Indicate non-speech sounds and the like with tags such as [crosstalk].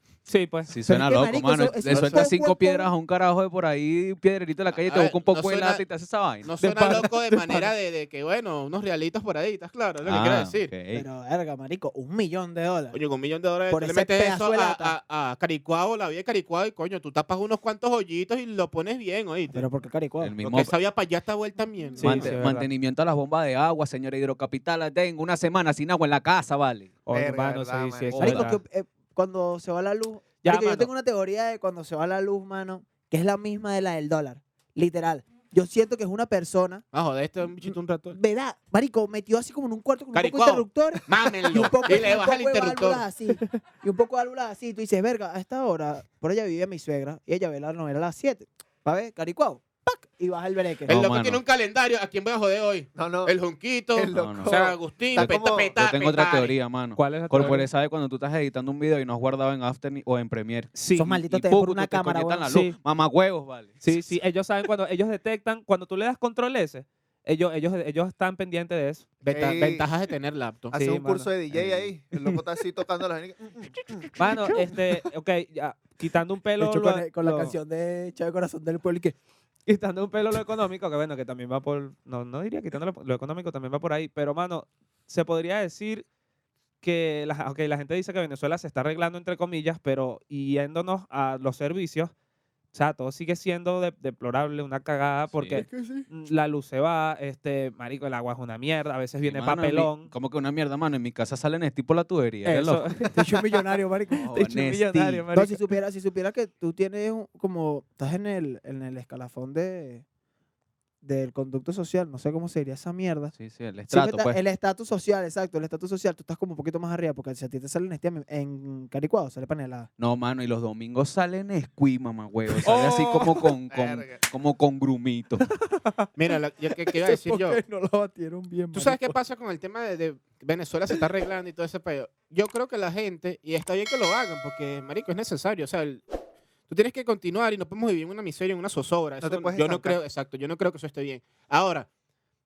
Sí, pues. Sí, suena que, loco, marico, mano. eso- eso Le es sueltas todo cinco cuerpo- piedras a un carajo de por ahí, un piedrerito de la calle, A te ver, busca un poco Ah, no de suena- lata y te hace esa vaina. no suena pana, loco de, de manera de, de que, bueno, unos realitos por ahí, ¿estás claro? Es lo que quiero Ah, decir. ok. Pero, verga, marico, un millón de dólares. Coño, con un millón de dólares Por tú le ese metes pedazo eso de a, lata. a- a Caricuado, la vida de Caricuado, y coño, tú tapas unos cuantos hoyitos y lo pones bien, oíste. Pero porque carico. El mismo porque esa vía para allá está vuelta mierda. Sí, mante- sí, es verdad. mantenimiento a las bombas de agua, señora hidrocapital. Tengo una semana sin agua en la casa, vale. Oye, Verga, mano, sí, sí, verdad, mano. eso es Marico, verdad. que, eh, cuando se va la luz. Ya, marico, mano. yo tengo una teoría de cuando se va la luz, mano, que es la misma de la del dólar. Literal. Yo siento que es una persona, Ah, joder, este es un bichito [laughs] un rato. ¿verdad? Marico, metió así como en un cuarto con un poco de Caricuao. interruptor Y Mámenlo. un poco, Y y le un baja el poco de interruptor. válvulas así. Y un poco de válvulas así. Tú dices, verga, a esta hora, por allá vive mi suegra y ella ve la novela a las 7. Pa' ver, caricuao. ¡Pac! Y baja el bereque. El No, loco mano. tiene un calendario. ¿A quién voy a joder hoy? No, no. El Junquito, el No, no. loco. o sea, Agustín, Está peta, como- peta, Yo tengo otra petare. teoría, mano. ¿Cuál es la Corporé teoría? sabe cuando tú estás editando un video y no has guardado en After ni- o en Premiere. Sí, Son malditos te ven por una cámara, Mamá weón. Sí. huevos, vale. Sí, sí, ellos saben cuando ellos detectan, cuando tú le das control S, ellos, ellos, ellos están pendientes de eso. Venta- Ey. Ventajas de tener laptop. Hace Sí, un curso mano. Eh. de DJ Ey. ahí. El loco está [laughs] así tocando las vainas. Mano, este, ok, ya, quitando un De pelo. hecho, lo- con, el- con la lo- canción de Chávez Corazón del Pueblo y que Quitando un pelo lo económico, que bueno, que también va por. No, no diría quitando lo, lo económico, también va por ahí. Pero, mano, se podría decir que la, ok, la gente dice que Venezuela se está arreglando, entre comillas, pero yéndonos a los servicios, o sea, todo sigue siendo de- deplorable, una cagada, Sí. porque mm, la luz se va, este, marico, el agua es una mierda, a veces viene Mano, en mi- [laughs] papelón. Como que una mierda, mano. En mi casa salen este tipo la tubería. eres Eso- loco. te hice un millonario, marico. Oh, Te he dicho un Nesti. millonario, No, marico. si supieras si supiera que tú tienes un- como. Estás en el, en el escalafón de del conducto social, no sé cómo sería esa mierda. Sí, sí, el Siempre estrato, está- pues. El estatus social, exacto, el estatus social, tú estás como un poquito más arriba, porque si a ti te sale Nestí, a mí- en Caricuado sale panelada. No, mano, y los domingos salen escuí, mamá huevo. Sale así Oh, como con, con, [laughs] Verga. como [laughs] con grumito. Mira, lo yo que, que [laughs] iba [laughs] a decir yo. no lo batieron bien. ¿Tú sabes qué pasa con el tema de, de Venezuela se está arreglando y todo ese pedo? Yo creo que la gente, y está bien que lo hagan, porque, marico, es necesario. O sea, el- tú tienes que continuar y no podemos vivir en una miseria, en una zozobra. No Eso te puedes yo no estancar. creo, exacto, yo no creo que eso esté bien. Ahora,